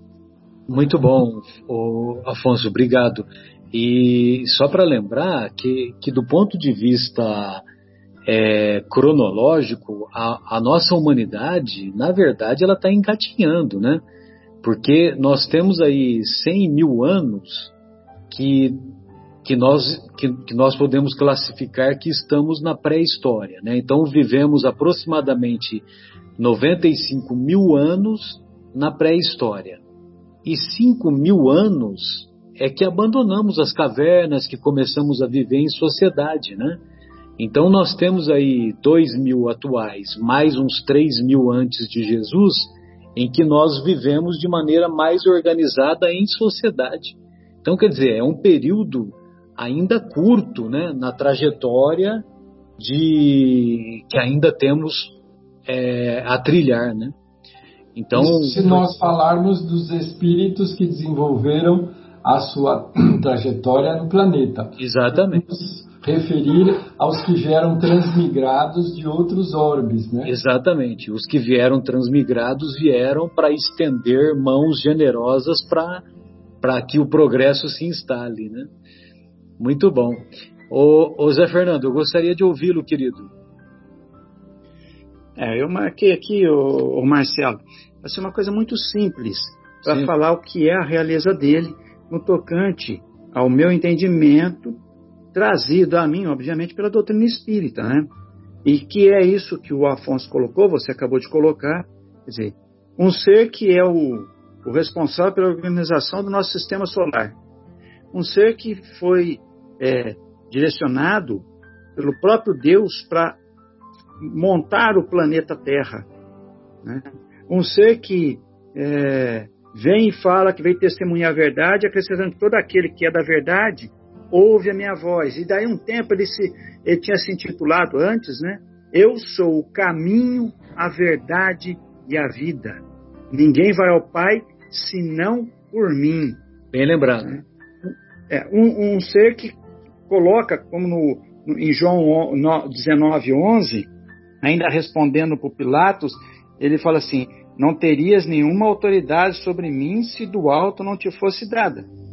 Muito bom, Afonso, obrigado. E só para lembrar que, que, do ponto de vista é, cronológico, a, a, nossa humanidade, na verdade, ela está engatinhando, né? Porque nós temos aí 100 mil anos que, que, nós, que, que nós podemos classificar que estamos na pré-história, né? Então vivemos aproximadamente 95 mil anos na pré-história. E 5 mil anos é que abandonamos as cavernas, que começamos a viver em sociedade, né? Então nós temos aí dois mil atuais, mais uns três mil antes de Jesus, em que nós vivemos de maneira mais organizada em sociedade. Então quer dizer, é um período ainda curto, né, na trajetória de que ainda temos é, a trilhar, né? Então, se nós falarmos dos espíritos que desenvolveram a sua trajetória no planeta. Exatamente. Referir aos que vieram transmigrados de outros orbes, né? Exatamente. Os que vieram transmigrados vieram para estender mãos generosas para para que o progresso se instale, né? Muito bom. Ô, ô Zé Fernando, eu gostaria de ouvi-lo, querido. É, eu marquei aqui, o, Marcelo, vai ser uma coisa muito simples para falar o que é a realeza dele no tocante ao meu entendimento, trazido a mim, obviamente, pela doutrina espírita, né? E que é isso que o Afonso colocou, você acabou de colocar, quer dizer, um ser que é o, o responsável pela organização do nosso sistema solar, um ser que foi é, direcionado pelo próprio Deus para montar o planeta Terra, né? um ser que é, vem e fala que veio testemunhar a verdade, acrescentando que todo aquele que é da verdade ouve a minha voz. E daí um tempo ele, se, ele tinha se intitulado antes, né? Eu sou o caminho, a verdade e a vida. Ninguém vai ao Pai senão por mim. Bem lembrado. É, um, um ser que coloca, como no, em João 19, 11, ainda respondendo para Pilatos, ele fala assim: Não terias nenhuma autoridade sobre mim se do alto não te fosse dada.